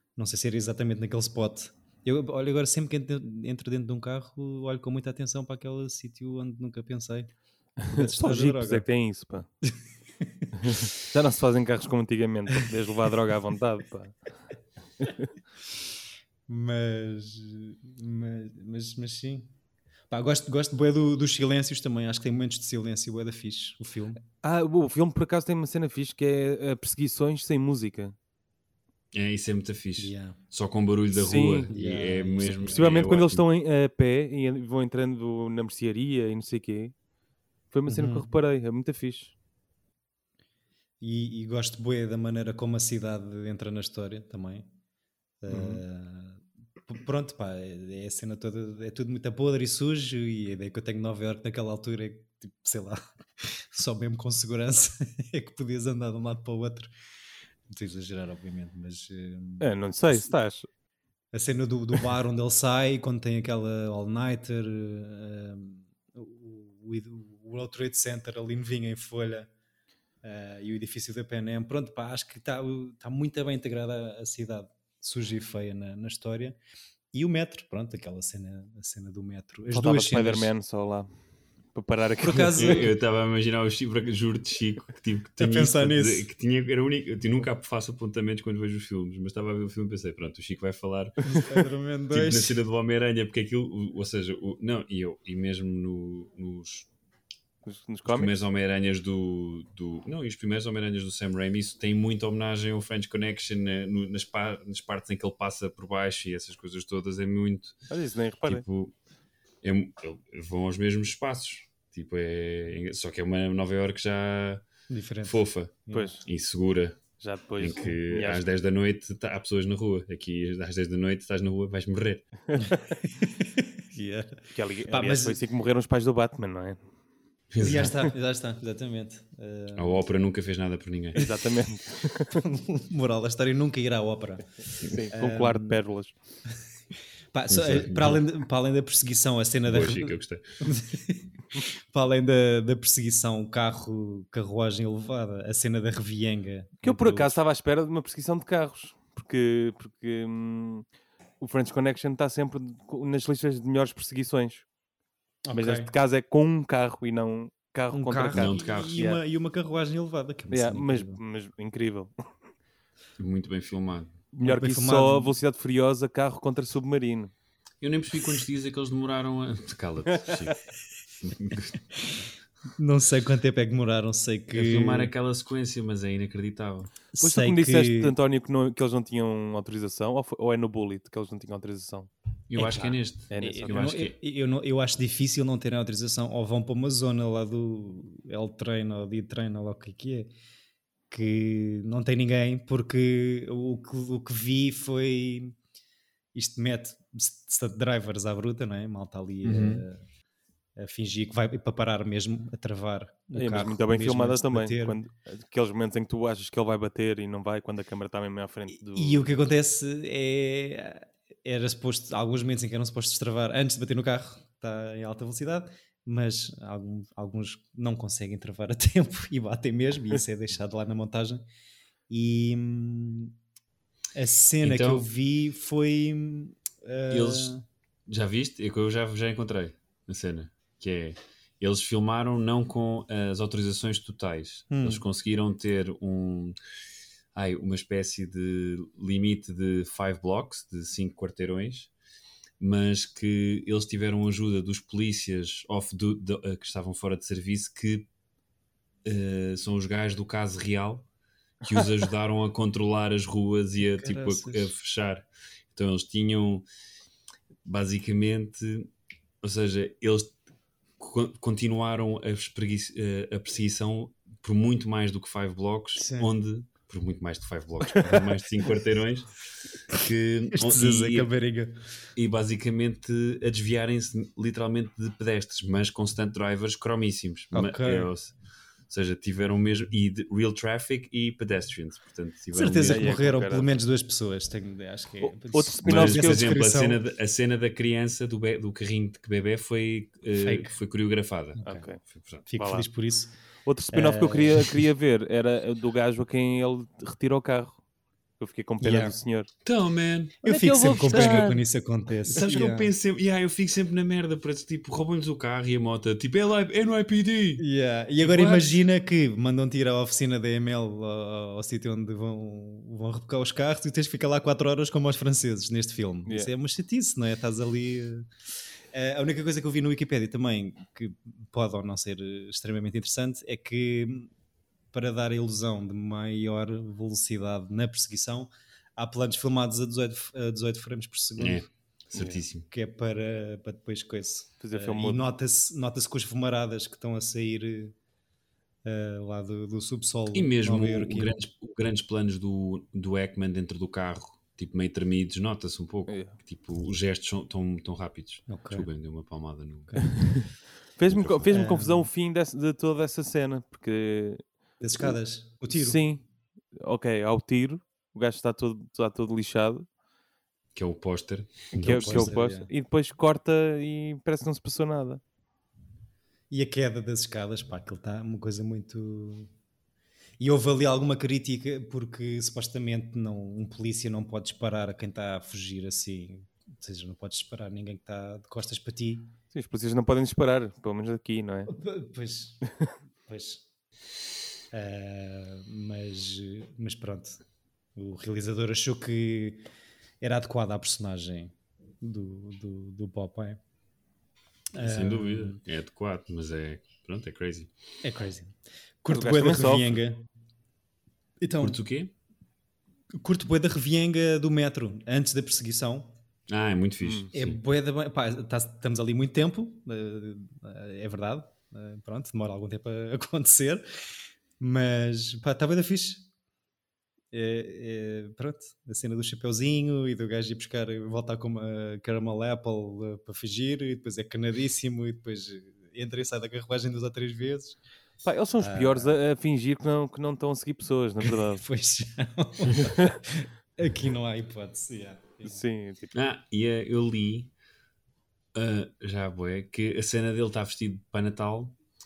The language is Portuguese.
não sei se era exatamente naquele spot. Eu olho agora sempre que entro- entro dentro de um carro, olho com muita atenção para aquele sítio onde nunca pensei. Pudesse Só estar a os jipes droga. é que têm isso, pá. Já não se fazem carros como antigamente, para poderes levar a droga à vontade, pá. Mas, mas, mas, mas sim. Pá, gosto, gosto bué do, dos silêncios também. Acho que tem momentos de silêncio, bué da fixe, o filme. Ah, o filme por acaso tem uma cena fixe que é eh, perseguições sem música. É, isso é muito fixe. Yeah. Só com o barulho da Sim. rua. e Yeah. É mesmo. Possivelmente é quando eles estão ótimo. em- a pé e vão entrando na mercearia e não sei o quê. Foi uma cena que eu Uhum. reparei, é muito fixe. E, e gosto bué da maneira como a cidade entra na história também. Eh, p- pronto, pá, é é a cena toda, é tudo muito podre e sujo e a ideia que eu tenho de Nova Iorque naquela altura é que, tipo, sei lá, só mesmo com segurança é que podias andar de um lado para o outro. Não estou a exagerar, obviamente, mas eh, Ah, não sei se estás. a cena do, do bar onde ele sai, quando tem aquela all-nighter, eh, o, o, o World Trade Center ali novinho em folha eh, e o edifício da PNM. Pronto, pá, acho que está tá muito bem integrada a, a cidade, suja e feia na, na história. E o metro, pronto, aquela cena, a cena do metro. As Faltava duas cenas. Spider-Man só lá. Para parar aqui. Por acaso, Eu eu estava a imaginar o Chico, juro-te, Chico, que, tipo, que tinha pensar isto de- nisso. Que tinha, era o único, eu nunca faço apontamentos quando vejo os filmes, mas estava a ver o filme e pensei, pronto, o Chico vai falar Spider-Man tipo, na 2. cena do Homem-Aranha, porque aquilo, o- ou seja, o- não, e eu, e mesmo no- nos Nos, nos cómics. primeiros Homem-Aranhas do, do- Não, e os primeiros Homem-Aranhas do Sam Raimi, isso tem muita homenagem ao French Connection na- no- nas, pa- nas partes em que ele passa por baixo e essas coisas todas, é muito. Olha isso, nem reparei. Tipo, é mu- ele- vão aos mesmos espaços. Tipo, é, só que é uma Nova York já Diferente. fofa Tipo, Pois, e segura, já depois. em que e às acho- 10 da noite tá- há pessoas na rua. Aqui às 10 da noite estás na rua, vais morrer. Yeah. que ali- Pá, aliás, mas- Foi assim que morreram os pais do Batman, não é? E já está, já está, exatamente. Eh, A ópera nunca fez nada por ninguém. Exatamente. moral da história, nunca ir à ópera. Hum, Sim, com um colar de pérolas. Pá, só, é, Exato. eh, para, além de- para além da perseguição, a cena da. Boa, Chico, é eu gostei. para além da, da perseguição, carro, carruagem elevada, a cena da revienga. Que eu por Do- acaso estava à espera de uma perseguição de carros, porque, porque hum, o French Connection está sempre co- nas listas de melhores perseguições. Mas Ok. neste caso é com um carro e não carro um contra carro, carro. Não, de carros. E, uma, e uma carruagem elevada. Que é uma Yeah, cena mas, incrível. mas incrível. Muito bem filmado. Melhor que bem isso filmado. só velocidade furiosa, carro contra submarino. Eu nem percebi quantos dias é que eles demoraram a. Cala-te, Chico. Não sei quanto tempo é que demoraram, sei A que. filmar aquela sequência, mas é inacreditável. Pois tu sei que que- me disseste, António, que, não- que eles não tinham autorização, ou, foi- ou é no Bullet que eles não tinham autorização? Eu É acho claro. que é neste. É nesse, eu Eu, não- acho que é. eu- eu não- eu acho difícil não terem autorização, ou vão para uma zona lá do L Train ou D Train, ou lá o que é que é, que não tem ninguém, porque o que, o que vi foi isto mete stunt drivers à bruta, não é? Malta ali a- Uhum. a, fingir que vai para parar mesmo, a travar. O É, mas carro muito bem mesmo filmada antes de também. bater. Quando, aqueles momentos em que tu achas que ele vai bater e não vai, quando a câmera está mesmo à frente do. E o que acontece é. Era suposto. Alguns momentos em que eram supostos destravar antes de bater no carro, está em alta velocidade, mas algum- alguns não conseguem travar a tempo e batem mesmo, e isso é deixado lá na montagem. E. hum, A cena que Então- eu vi foi. hum, ah, Eles- Já viste? É que Eu já, já encontrei a cena. Que é. Eles filmaram não com as autorizações totais. Hum. Eles conseguiram ter um. Ai, uma espécie de limite de five blocks, de cinco quarteirões, mas que eles tiveram ajuda dos polícias off du- de- eh, que estavam fora de serviço, que eh, são os gajos do caso real, que os ajudaram a controlar as ruas e a, tipo, a- a Caraças. fechar. Então eles tinham basicamente, ou seja, eles co- continuaram a, espreguiç- eh, a perseguição por muito mais do que 5 blocos, Sim. onde por muito mais de 5 blocos, por mais de 5 quarteirões, que Estes e- Zezé e- Cabariga. e basicamente a desviarem-se literalmente de pedestres, mas com stunt drivers cromíssimos. Ma- Ok. é, ou se- ou seja, tiveram mesmo e de- real traffic e pedestrians. Portanto, tiveram Certeza mesmo- que ideia, morreram cara. pelo menos duas pessoas. Tenho, acho que é- O- outro se- spin-off Mas, Nós por essa exemplo, a descrição- cena, da- a cena da criança do, be- do carrinho de bebê foi, eh, Fake. foi coreografada. Ah, Ok. Foi, portanto, Fico Vá lá. feliz por isso. Outro spin-off que eu Eh, queria, queria ver era do gajo a quem ele retira o carro. Eu fiquei com pena Yeah. do senhor. Então, man, Eu é que fico eu vou sempre com buscar? pena quando isso acontece. sabes que eu Yeah. penso sempre, yeah, eu fico sempre na merda para tipo, roubam-nos o carro e a moto, tipo, é, lá- é no IPD. Yeah. E agora What? imagina que mandam-te ir à oficina da ML ao, ao sítio onde vão, vão rebocar os carros e tens de ficar lá 4 horas como aos franceses neste filme. Yeah. Isso é uma chatice, não é? Estás ali. eh, A única coisa que eu vi no Wikipedia também, que pode ou não ser eh, extremamente interessante, é que para dar a ilusão de maior velocidade na perseguição, há planos filmados a 18, f- a 18 frames por segundo É, certíssimo. que é para, para depois coisa. Fazer Eh, filme e mudo. nota-se nota com as fumaradas que estão a sair eh, lá do, do subsolo. E mesmo o- o nova-iorquino. grandes, o grandes planos do, do Ekman dentro do carro, tipo meio tremidos, nota-se um pouco. Yeah. que, Tipo, os gestos são tão, tão rápidos. Ok. Desculpem, deu uma palmada no. Fez-me co- fez-me Eh, confusão o fim desse- de toda essa cena, porque. Das escadas. O tiro. Sim, ok, há o tiro, o gajo está todo, está todo lixado, Que é o póster. que é, o que é o póster, posto, yeah. e depois corta e parece que não se passou nada. E a queda das escadas, pá, aquilo está uma coisa muito. E houve ali alguma crítica, porque supostamente não, um polícia não pode disparar a quem está a fugir assim. Ou seja, não podes disparar ninguém que está de costas para ti. Sim, os polícias não podem disparar, pelo menos aqui, não é? P- Pois, pois. Ah, mas, mas pronto, o realizador achou que era adequado à personagem do, do, do é? Popeye. Sem dúvida. É adequado, mas é. Pronto, é crazy. É crazy. O Curto gajo bué da também sofre. revienga. Então, Curto curto, o quê? bué da revienga do metro, antes da perseguição. Ah, é muito fixe. Hum. É sim. bué da... bem- pá, tá- estamos ali muito tempo, eh, eh, é verdade. eh, Pronto, demora algum tempo a acontecer. Mas, pá, está bué da fixe. É- é, pronto, a cena do chapeuzinho e do gajo ir buscar, voltar com uma caramel apple eh, para fugir e depois é canadíssimo e depois entra e sai da carruagem duas ou três vezes. Pá, eles são os Ah. piores a, a fingir que não, que não estão a seguir pessoas, na verdade. Pois Aqui não há hipótese. yeah. Sim, tipo, Ah, e eh, eu li ah, já a boé que a cena dele está vestido de Pai Natal